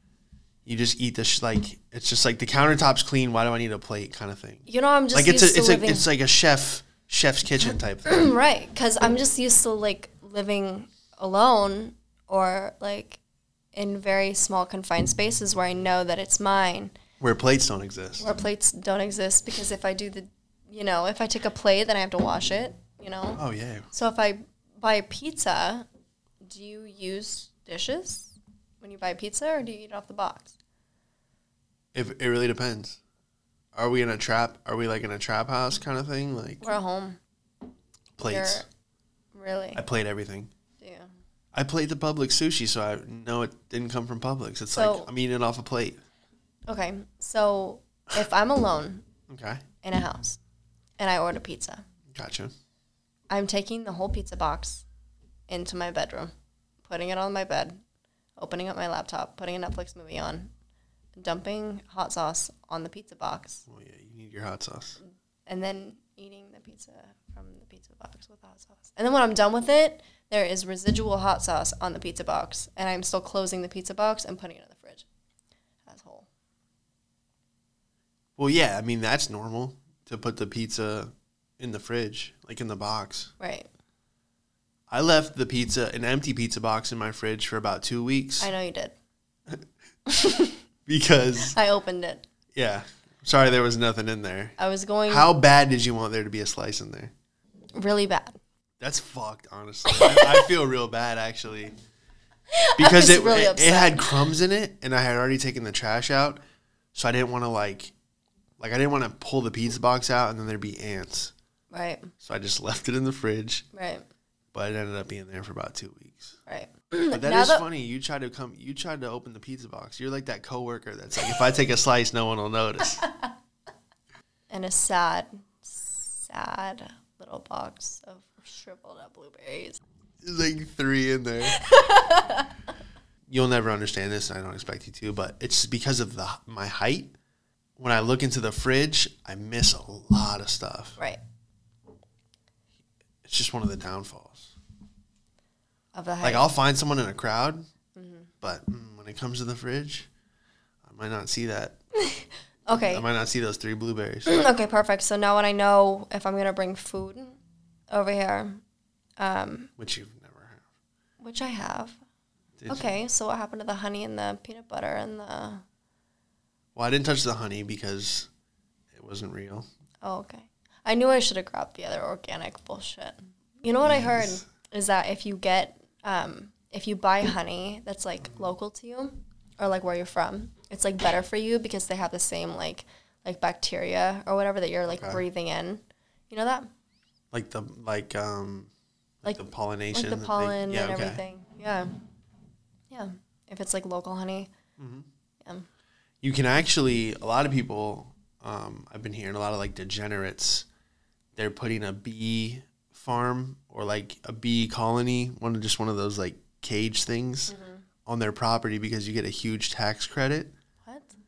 you just eat the sh- like it's just like the countertop's clean. Why do I need a plate? Kind of thing. You know, I'm just Like it's used a, to it's like living it's like a chef chef's kitchen type thing. right because I'm just used to like living alone or like in very small confined spaces where I know that it's mine, where plates don't exist. where plates don't exist. Because if I do the, you know, if I take a plate, then I have to wash it. You know. Oh yeah, So if I buy pizza, do you use dishes when you buy pizza, or do you eat off the box? if it really depends. Are we in a trap? Are we like in a trap house kind of thing? Like We're at home. plates. Really? I plate everything. Yeah. I plate the public sushi, so I know it didn't come from Publix. It's like So- I'm eating it off a plate. Okay. So if I'm alone Okay, in a house and I order pizza, gotcha. I'm taking the whole pizza box into my bedroom, putting it on my bed, opening up my laptop, putting a Netflix movie on, dumping hot sauce on the pizza box, Well, yeah, you need your hot sauce. and then eating the pizza from the pizza box with the hot sauce. And then when I'm done with it, there is residual hot sauce on the pizza box, and I'm still closing the pizza box and putting it in the fridge as whole. Well, yeah, I mean that's normal to put the pizza in the fridge, like in the box. Right. I left the pizza, an empty pizza box, in my fridge for about two weeks I know you did. because, I opened it. yeah, sorry, there was nothing in there. I was going How bad did you want there to be a slice in there? really bad. That's fucked, honestly. I, I feel real bad actually. Because was it, really it- it upset. had crumbs in it and I had already taken the trash out, so I didn't want to like like I didn't want to pull the pizza box out and then there'd be ants. Right. So I just left it in the fridge, Right. but it ended up being there for about 2 weeks. Right. But that Hmm, Now is that- funny. You tried to come you tried to open the pizza box. You're like that coworker that's like if I take a slice no one will notice. and a sad, sad little box of shriveled up blueberries. There's like three in there. You'll never understand this, and I don't expect you to, but it's because of the my height. When I look into the fridge, I miss a lot of stuff. Right. It's just one of the downfalls. Of the height. Like I'll find someone in a crowd, Mm-hmm. but mm, when it comes to the fridge, I might not see that. I okay. might not see those three blueberries. okay, perfect. So now when I know if I'm going to bring food over here, um, Which you've never had. which I have. Did you? Okay, so what happened to the honey and the peanut butter and the Well, I didn't touch the honey because it wasn't real. Oh, okay. I knew I should have grabbed the other organic bullshit. You know what I heard Yes. is that if you get, um, if you buy honey that's like local to you or like where you're from, it's like better for you because they have the same like like bacteria or whatever that you're like Okay. breathing in. You know that? Like the like um Like- like, the pollination. Like the that they- pollen yeah, and okay. everything. Yeah. Yeah. If it's like local honey. You can actually a lot of people um, I've been hearing a lot of like degenerates, they're putting a bee farm or like a bee colony, one of just one of those like cage things Mm-hmm. on their property because you get a huge tax credit. What?